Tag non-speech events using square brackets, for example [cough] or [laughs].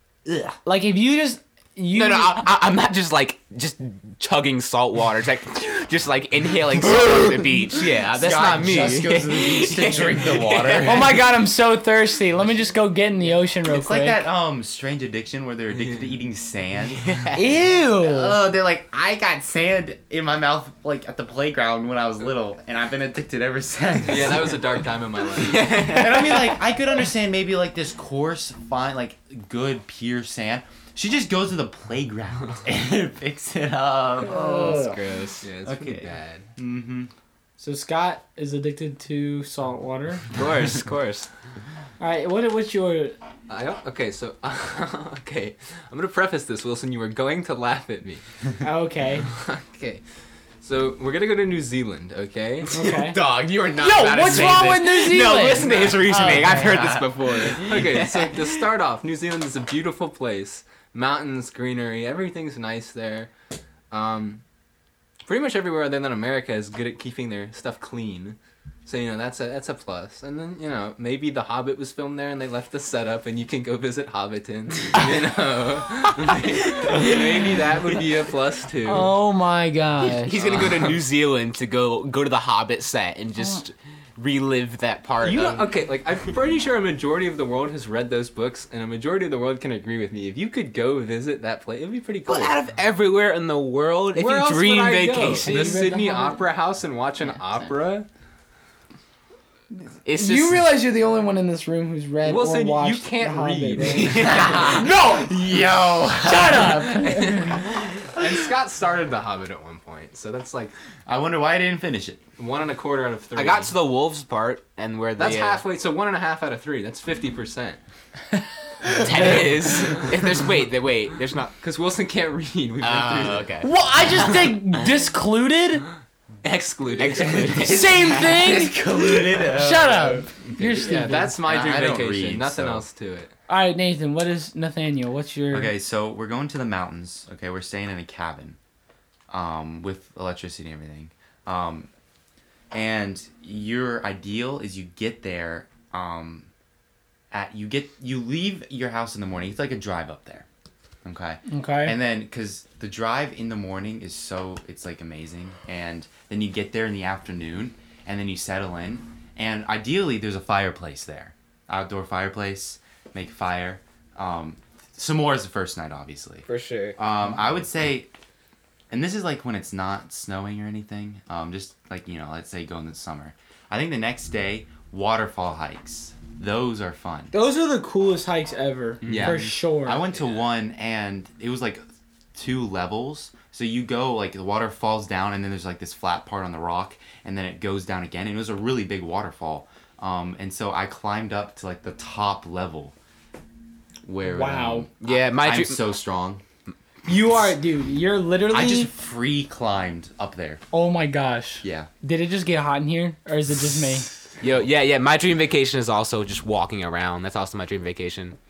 Ugh. like if you just you No, no, I, I- I'm not just like just chugging salt water. It's like just like inhaling salt on the [laughs] beach. [laughs] Yeah, that's Scott not me. Just goes to the beach [laughs] to drink the water. oh my god, I'm so thirsty. Let me just go get in the ocean real It's quick. like that um strange addiction where they're addicted to eating [laughs] sand. [laughs] Ew. Oh, they're like, I got sand in my mouth like at the playground when I was little, and I've been addicted ever [laughs] since. yeah, that was a dark time in my life. and I mean, like, I could understand maybe like this coarse, fine, like good, pure sand. She just goes to the playground [laughs] and picks it up. Ugh. Gross. Yeah, it's pretty Okay. bad. Mm-hmm. So Scott is addicted to salt water. Of course, of course. All right, what what's your [laughs] I don't, okay, so [laughs] okay, I'm gonna preface this, Wilson. You are going to laugh at me. [laughs] okay? Okay, so we're gonna go to New Zealand. Okay. [laughs] Okay. Dog, you are not. Yo, about to what's say wrong this. with New No, Zealand? listen to his reasoning. I've heard this before. okay, so to start off, New Zealand is a beautiful place. Mountains, greenery, everything's nice there. Um, pretty much everywhere other than America is good at keeping their stuff clean. So you know that's a that's a plus. And then you know maybe The Hobbit was filmed there and they left the setup and you can go visit Hobbiton. You know, [laughs] maybe that would be a plus too. Oh my god. He's gonna go to New Zealand to go go to the Hobbit set and just relive that part. You of, don't, okay, like I'm pretty sure a majority of the world has read those books, and a majority of the world can agree with me. If you could go visit that place, it'd be pretty cool. Well, out of everywhere in the world, if you dream vacation, the Have you read The Sydney Hobbit? Opera House and watch an opera. it's just you realize you're the only one in this room who's read Wilson, or you watched can't The Hobbit, read. right? no, [laughs] yo, [laughs] Shut up. And Scott started The Hobbit at one point, so that's like I wonder why I didn't finish [laughs] it. one and a quarter out of three. [laughs] I got to the wolves part and where the that's uh, halfway. So one and a half out of three. That's fifty percent. ten is. If there's wait, [laughs] there- wait, there's not. Because Wilson can't [laughs] read. We've been through Oh, that. okay. well, I just think discluded. Excluded. [laughs] Same thing. Shut [laughs] up. You're stupid. yeah, that's my I dream don't vacation. read, Nothing so- else to it. All right, Nathan. What is Nathaniel? What's your Okay, so we're going to the mountains. Okay, we're staying in a cabin, um, with electricity and everything. Um, and your ideal is you get there, um, at you get you leave your house in the morning. It's like a drive up there, okay. okay? And then because the drive in the morning is so it's like amazing, and then you get there in the afternoon, and then you settle in, and ideally there's a fireplace there, outdoor fireplace, make fire. Um, some more is the first night, obviously. For sure. Um, I would say, and this is like when it's not snowing or anything. Um, just like you know, let's say go in the summer. I think the next day, waterfall hikes. Those are fun. [laughs] Those are the coolest hikes ever, Yeah. for sure. I went to one and it was like two levels. So you go like the water falls down and then there's like this flat part on the rock and then it goes down again and it was a really big waterfall. Um, and so I climbed up to like the top level. Where Wow. um, Yeah, my I'm dream. so strong. You are, dude. You're literally. I just free climbed up there. oh my gosh. Yeah. Did it just get hot in here, or is it just [laughs] me? Yo, yeah, yeah. My dream vacation is also just walking around. That's also my dream vacation.